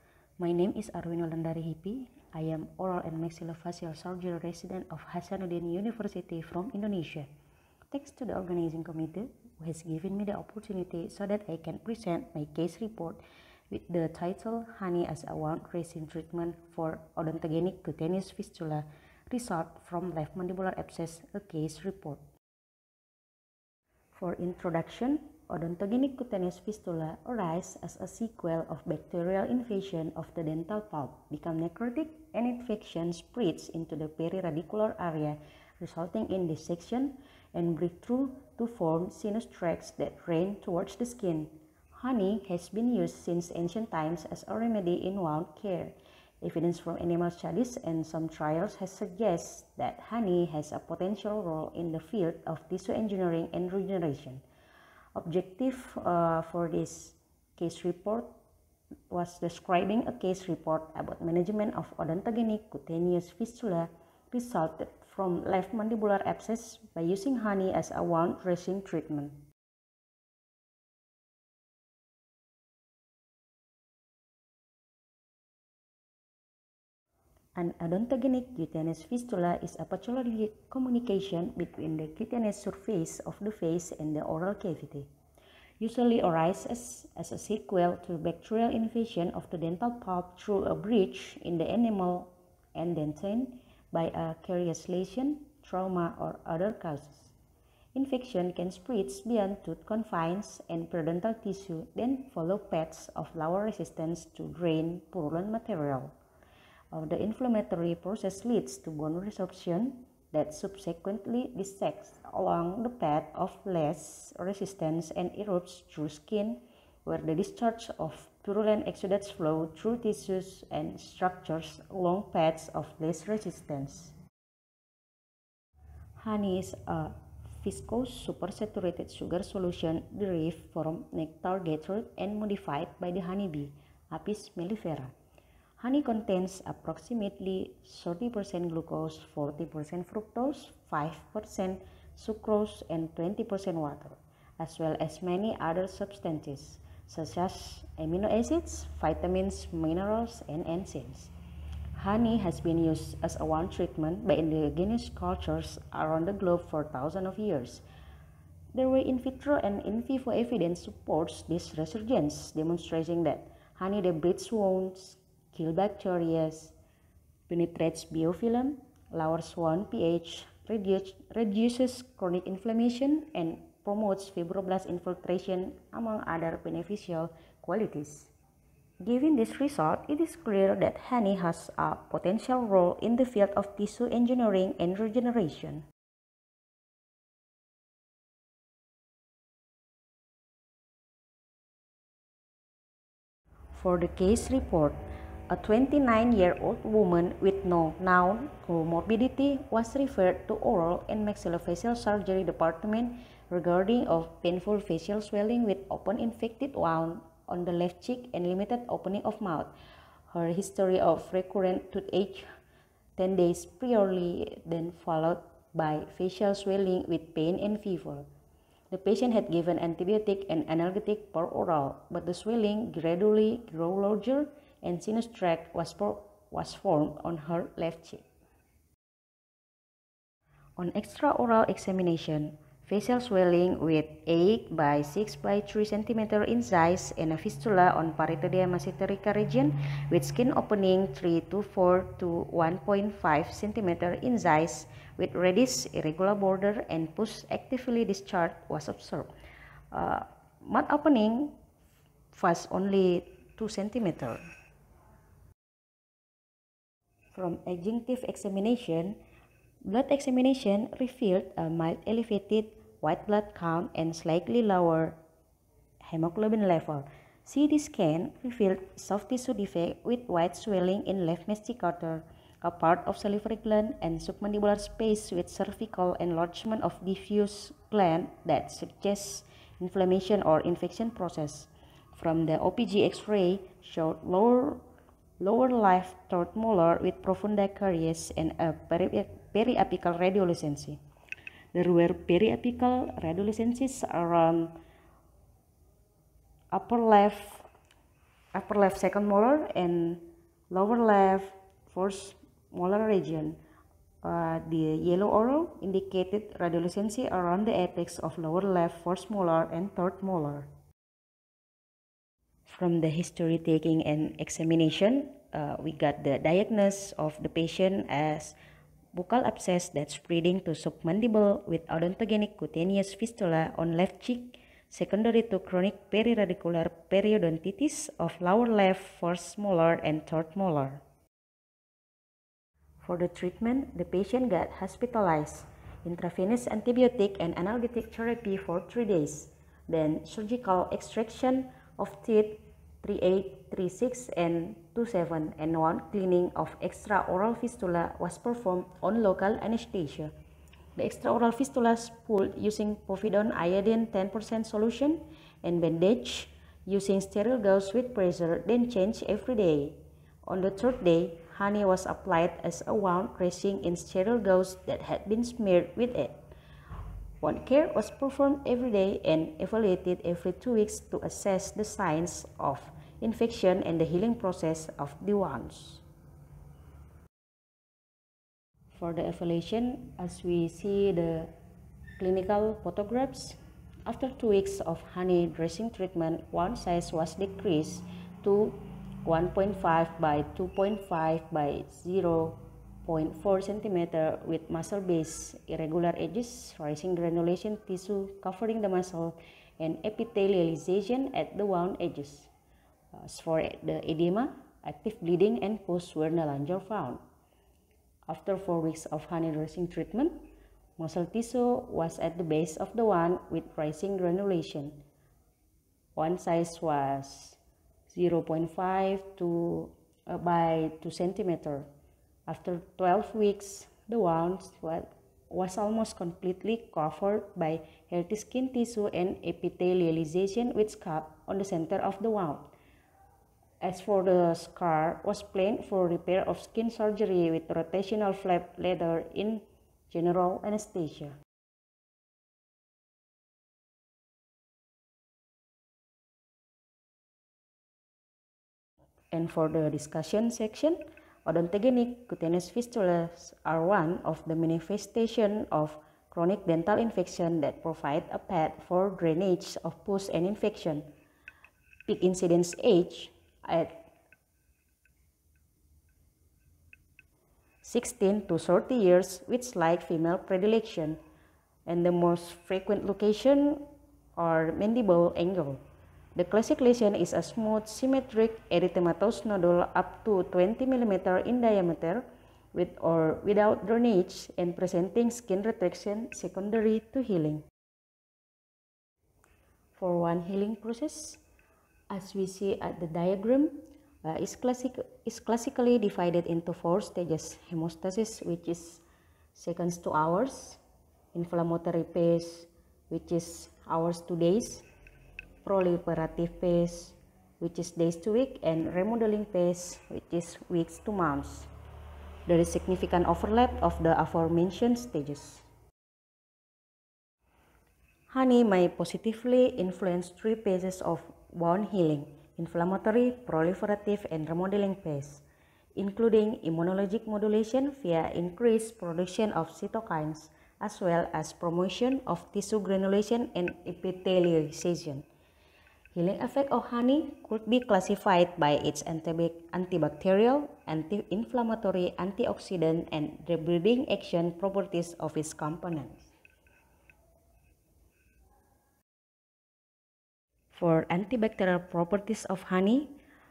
My name is Arwin Landari Hipi. I am oral and maxillofacial surgery resident of Hasanuddin University from Indonesia. Thanks to the organizing committee who has given me the opportunity so that I can present my case report with the title Honey as a wound dressing treatment for odontogenic cutaneous fistula result from left mandibular abscess, a case report. For introduction, odontogenic cutaneous fistula arise as a sequel of bacterial invasion of the dental pulp, become necrotic, and infection spreads into the periradicular area, resulting in dissection and breakthrough to form sinus tracts that drain towards the skin. Honey has been used since ancient times as a remedy in wound care. Evidence from animal studies and some trials has suggested that honey has a potential role in the field of tissue engineering and regeneration. Objective uh, for this case report was describing a case report about management of odontogenic cutaneous fistula resulted from left mandibular abscess by using honey as a wound dressing treatment. An odontogenic cutaneous fistula is a pathologic communication between the cutaneous surface of the face and the oral cavity. Usually arises as a sequel to bacterial invasion of the dental pulp through a breach in the enamel and dentin by a carious lesion, trauma, or other causes. Infection can spread beyond tooth confines and periodontal tissue, then follow paths of lower resistance to drain purulent material. Uh, the inflammatory process leads to bone resorption that subsequently dissects along the path of less resistance and erupts through skin, where the discharge of purulent exudates flow through tissues and structures along paths of less resistance. Honey is a viscose supersaturated sugar solution derived from nectar gathered and modified by the honeybee, Apis mellifera. Honey contains approximately 30% glucose, 40% fructose, 5% sucrose, and 20% water, as well as many other substances such as amino acids, vitamins, minerals, and enzymes. Honey has been used as a wound treatment by indigenous cultures around the globe for thousands of years. There were in vitro and in vivo evidence supports this resurgence, demonstrating that honey debrides wounds, bacteria, penetrates biofilm, lowers wound pH, reduce, reduces chronic inflammation, and promotes fibroblast infiltration, among other beneficial qualities. Given this result, it is clear that honey has a potential role in the field of tissue engineering and regeneration. For the case report, a 29-year-old woman with no known comorbidity was referred to oral and maxillofacial surgery department regarding of painful facial swelling with open infected wound on the left cheek and limited opening of mouth. Her history of recurrent toothache 10 days priorly then followed by facial swelling with pain and fever. The patient had given antibiotic and analgesic per oral, but the swelling gradually grew larger and sinus tract was, was formed on her left cheek. On extraoral examination, facial swelling with 8 by 6 by 3 cm in size and a fistula on parotideomasseterica region with skin opening 3 to 4 to 1.5 cm in size with reddish irregular border and pus actively discharged was observed. Uh, mouth opening was only 2 cm. From adjunctive examination, blood examination revealed a mild elevated white blood count and slightly lower hemoglobin level. CT scan revealed soft tissue defect with white swelling in left masticator, a part of salivary gland and submandibular space with cervical enlargement of diffuse gland that suggests inflammation or infection process. from the OPG X-ray showed lower, lower left third molar with profunda caries and a peri periapical radiolucency. There were periapical radiolucencies around upper left, upper left second molar and lower left first molar region. Uh, the yellow arrow indicated radiolucency around the apex of lower left first molar and third molar. From the history taking and examination, uh, we got the diagnosis of the patient as buccal abscess that's spreading to submandible with odontogenic cutaneous fistula on left cheek secondary to chronic periradicular periodontitis of lower left first molar and third molar. For the treatment, the patient got hospitalized, intravenous antibiotic and analgesic therapy for 3 days, then surgical extraction of teeth 38, 36, and 27 and one cleaning of extraoral fistula was performed on local anesthesia. The extraoral fistulas pulled using povidone iodine 10% solution and bandage using sterile gauze with pressure then changed every day. On the third day, honey was applied as a wound dressing in sterile gauze that had been smeared with it. Wound care was performed every day and evaluated every two weeks to assess the signs of infection and the healing process of the wounds. For the evaluation, as we see the clinical photographs, after two weeks of honey dressing treatment, wound size was decreased to 1.5 by 2.5 by 0 0.4 centimeter with muscle base, irregular edges, rising granulation tissue covering the muscle, and epithelialization at the wound edges. As for the edema, active bleeding and post-vernal laryngeal found. After four weeks of honey dressing treatment, muscle tissue was at the base of the wound with rising granulation. One size was 0.5 to uh, by 2 centimeter. After 12 weeks, the wound was almost completely covered by healthy skin tissue and epithelialization with scab on the center of the wound. As for the scar, was planned for repair of skin surgery with rotational flap leather in general anesthesia. And for the discussion section, Odontogenic cutaneous fistulas are one of the manifestations of chronic dental infection that provide a path for drainage of pus and infection. Peak incidence age at 16 to 30 years with slight female predilection and the most frequent location are mandible angle. The classic lesion is a smooth, symmetric erythematous nodule up to 20 mm in diameter with or without drainage and presenting skin retraction secondary to healing. For one healing process, as we see at the diagram, uh, is, classic, is classically divided into four stages. Hemostasis, which is seconds to hours. Inflammatory phase, which is hours to days proliferative phase, which is days to week, and remodeling phase, which is weeks to months. There is significant overlap of the aforementioned stages. Honey may positively influence three phases of wound healing, inflammatory, proliferative, and remodeling phase, including immunologic modulation via increased production of cytokines, as well as promotion of tissue granulation and epithelialization. Healing effect of honey could be classified by its antibacterial, anti-inflammatory, antioxidant, and debriding action properties of its components. For antibacterial properties of honey,